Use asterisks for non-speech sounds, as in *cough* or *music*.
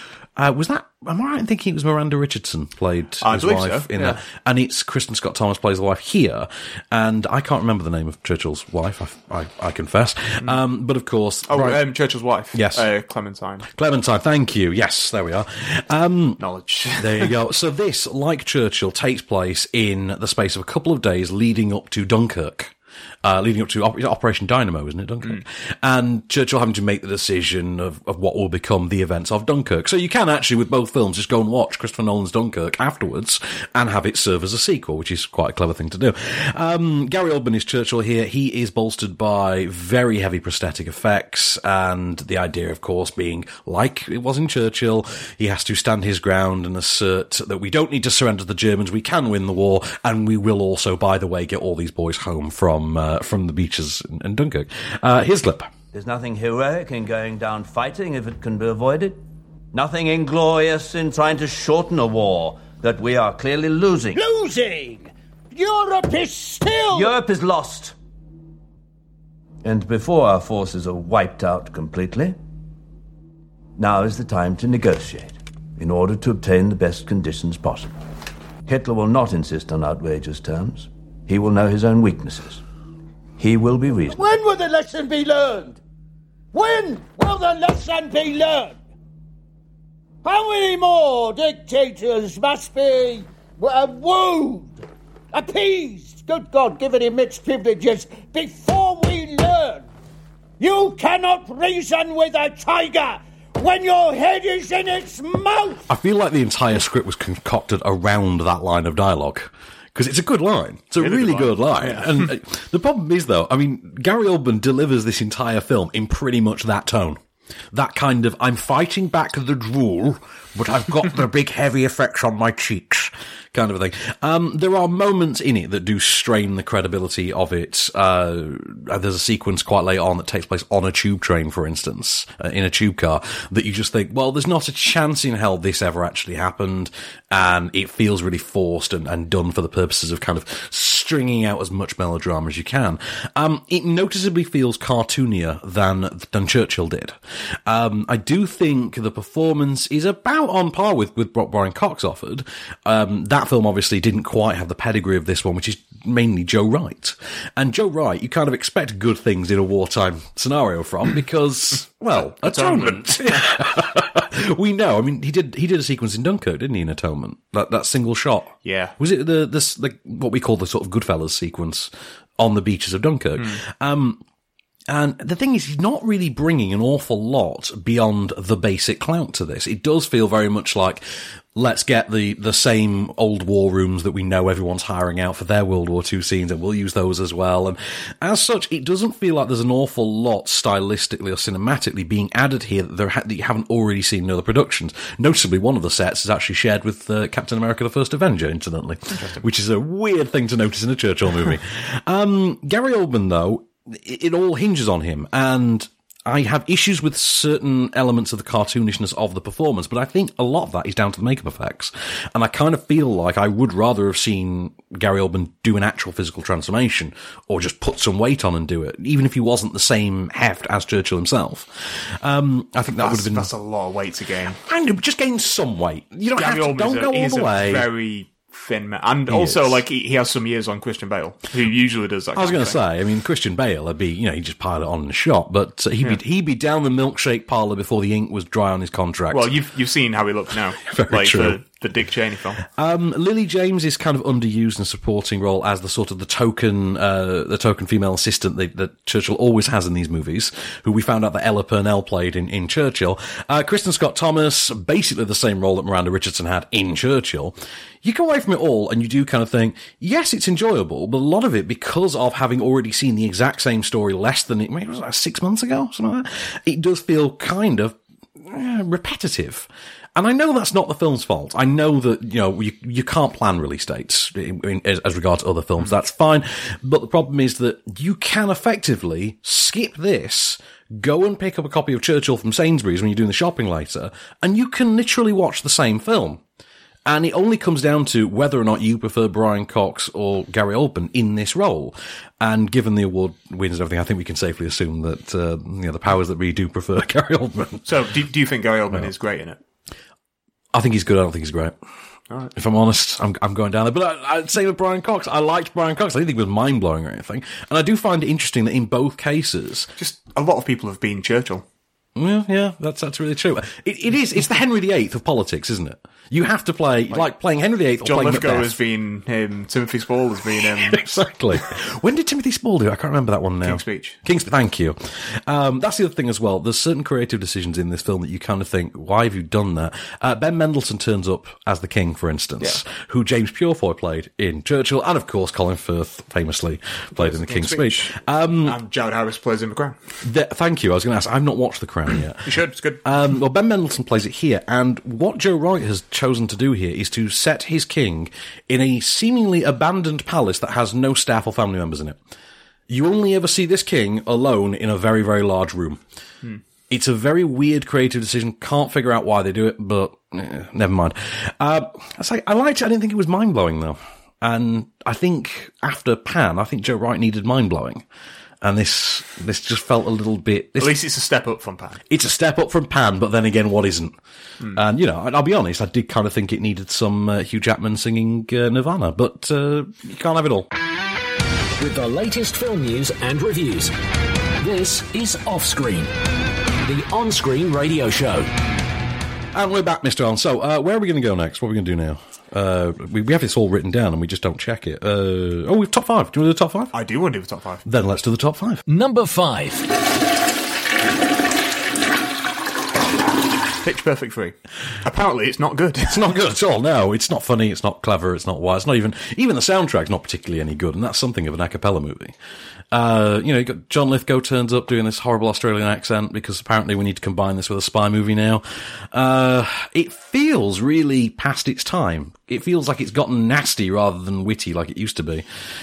Uh, was that? Am I right in thinking it was Miranda Richardson played I his believe wife so, in yeah. that? And it's Kristen Scott Thomas plays the wife here, and I can't remember the name of Churchill's wife. I, I, I confess, um, but of course, Mm. Oh, Brian- um, Churchill's wife. Yes. Uh, Clementine. Clementine. Thank you. Yes, there we are. Knowledge. *laughs* There you go. So this, like Churchill, takes place in the space of a couple of days leading up to Dunkirk. Uh, leading up to Op- Operation Dynamo, isn't it, Dunkirk? And Churchill having to make the decision of, of what will become the events of Dunkirk. So you can actually, with both films, just go and watch Christopher Nolan's Dunkirk afterwards and have it serve as a sequel, which is quite a clever thing to do. Um, Gary Oldman is Churchill here. He is bolstered by very heavy prosthetic effects and the idea, of course, being like it was in Churchill, he has to stand his ground and assert that we don't need to surrender to the Germans. We can win the war, and we will also, by the way, get all these boys home from uh, from the beaches in, in Dunkirk. Uh, here's a clip. There's nothing heroic in going down fighting if it can be avoided. Nothing inglorious in trying to shorten a war that we are clearly losing. losing. Europe is still. Europe is lost. And before our forces are wiped out completely, now is the time to negotiate in order to obtain the best conditions possible. Hitler will not insist on outrageous terms. He will know his own weaknesses. He will be reasonable. when will the lesson be learned? When will the lesson be learned? How many more dictators must be uh, wooed, appeased, good God, given immense privileges before we learn? You cannot reason with a tiger when your head is in its mouth. I feel like the entire script was concocted around that line of dialogue. Because it's a good line. It's a It is a really good good line. And *laughs* uh, the problem is, though, I mean, Gary Oldman delivers this entire film in pretty much that tone. That kind of, I'm fighting back the drool, but I've got the big heavy effects on my cheeks kind of a thing. Um, there are moments in it that do strain the credibility of it. Uh, there's a sequence quite late on that takes place on a tube train, for instance, uh, in a tube car, that you just think, well, there's not a chance in hell this ever actually happened. And it feels really forced and, and done for the purposes of kind of stringing out as much melodrama as you can. Um, it noticeably feels cartoonier than, than Churchill did. Um, I do think the performance is about on par with, with what Brian Cox offered. Um, that film obviously didn't quite have the pedigree of this one, which is mainly Joe Wright. And Joe Wright, you kind of expect good things in a wartime scenario from because, well, Atonement. *laughs* we know. I mean, he did he did a sequence in Dunkirk, didn't he? In Atonement, that that single shot. Yeah. Was it the this the what we call the sort of Goodfellas sequence on the beaches of Dunkirk? Um, and the thing is, he's not really bringing an awful lot beyond the basic clout to this. It does feel very much like let's get the, the same old war rooms that we know everyone's hiring out for their World War II scenes, and we'll use those as well. And as such, it doesn't feel like there's an awful lot stylistically or cinematically being added here that, there ha- that you haven't already seen in other productions. Notably, one of the sets is actually shared with uh, Captain America: The First Avenger, incidentally, which is a weird thing to notice in a Churchill movie. um, Gary Oldman, though it it all hinges on him and I have issues with certain elements of the cartoonishness of the performance, but I think a lot of that is down to the makeup effects. And I kind of feel like I would rather have seen Gary Oldman do an actual physical transformation or just put some weight on and do it, even if he wasn't the same heft as Churchill himself. Um, I think that would That's, have been. that's a lot of weight to gain. I know, but just gain some weight. You don't Gary have to, Oldman don't is a- go all is the a way. Very thin man, and also is. like he, he has some years on Christian Bale, who usually does that. I was kind going of to thing. say, I mean, Christian Bale, I'd be, you know, he'd just pile it on and shot, but uh, he'd be he'd be down the milkshake parlor before the ink was dry on his contract. Well, you've you've seen how he looked now, *laughs* Very like true. the the Dick Cheney film. Um, Lily James is kind of underused in a supporting role as the sort of the token, uh, the token female assistant that, that Churchill always has in these movies, who we found out that Ella Purnell played in, in Churchill. Uh, Kristen Scott Thomas, basically the same role that Miranda Richardson had in Churchill. You go away from it all and you do kind of think, yes, it's enjoyable, but a lot of it, because of having already seen the exact same story less than it, maybe it was like six months ago, something like that, it does feel kind of eh, repetitive. And I know that's not the film's fault. I know that you know you you can't plan release dates in, in, as, as regards to other films. That's fine, but the problem is that you can effectively skip this, go and pick up a copy of Churchill from Sainsbury's when you're doing the shopping later, and you can literally watch the same film. And it only comes down to whether or not you prefer Brian Cox or Gary Oldman in this role. And given the award wins and everything, I think we can safely assume that uh, you know the powers that be do prefer *laughs* Gary Oldman. So, do, do you think Gary Oldman is great in it? I think he's good. I don't think he's great. If I'm honest, I'm, I'm going down there. But I, I'd say with Brian Cox, I liked Brian Cox. I didn't think it was mind blowing or anything. And I do find it interesting that in both cases, Just a lot of people have been Churchill. yeah, yeah, that's that's really true. It, it is. It's the Henry VIII of politics, isn't it? You have to play like, playing Henry VIII or John playing Lithgow Macbeth. has been him. Timothy Spall has *laughs* been him. Exactly. When did Timothy Spall do? it? I can't remember that one now. King's Speech. King's. Thank you. Um, that's the other thing as well. There's certain creative decisions in this film that you kind of think, why have you done that? Uh, ben Mendelsohn turns up as the king, for instance, who James Purefoy played in Churchill, and of course Colin Firth famously played in the King's Speech. and Jared Harris plays him a crown. Th- thank you. I was going to ask. I've not watched The Crown yet. You should. It's good. Um, well, Ben Mendelsohn plays it here, and what Joe Wright has chosen to do here is to set his king in a seemingly abandoned palace that has no staff or family members in it. You only ever see this king alone in a very, very large room. It's a very weird creative decision. Can't figure out why they do it, but eh, never mind. Uh, I say I liked it. I didn't think it was mind blowing though, and I think after Pan, I think Joe Wright needed mind blowing, and this this just felt a little bit. This At least it's a step up from Pan. it's a step up from Pan, but then again, what isn't? And you know, I- I'll be honest, I did kind of think it needed some uh, Hugh Jackman singing uh, Nirvana, but uh, you can't have it all. with the latest film news and reviews. This is Offscreen, the on screen radio show. And we're back, Mister Allen. So, uh, where are we going to go next? What are we going to do now? Uh, we, we have this all written down, and we just don't check it. Uh, oh, we've top five. Do you want to do the top five? I do want to do the top five. Then let's do the top five. Number five. Pitch Perfect three. Apparently, it's not good. *laughs* It's not good at all. No, it's not funny. It's not clever. It's not wise. It's not even even the soundtrack's not particularly any good, and that's something of an a cappella movie. Uh, you know, you got John Lithgow turns up doing this horrible Australian accent because apparently we need to combine this with a spy movie now. Uh, it feels really past its time. It feels like it's gotten nasty rather than witty like it used to be,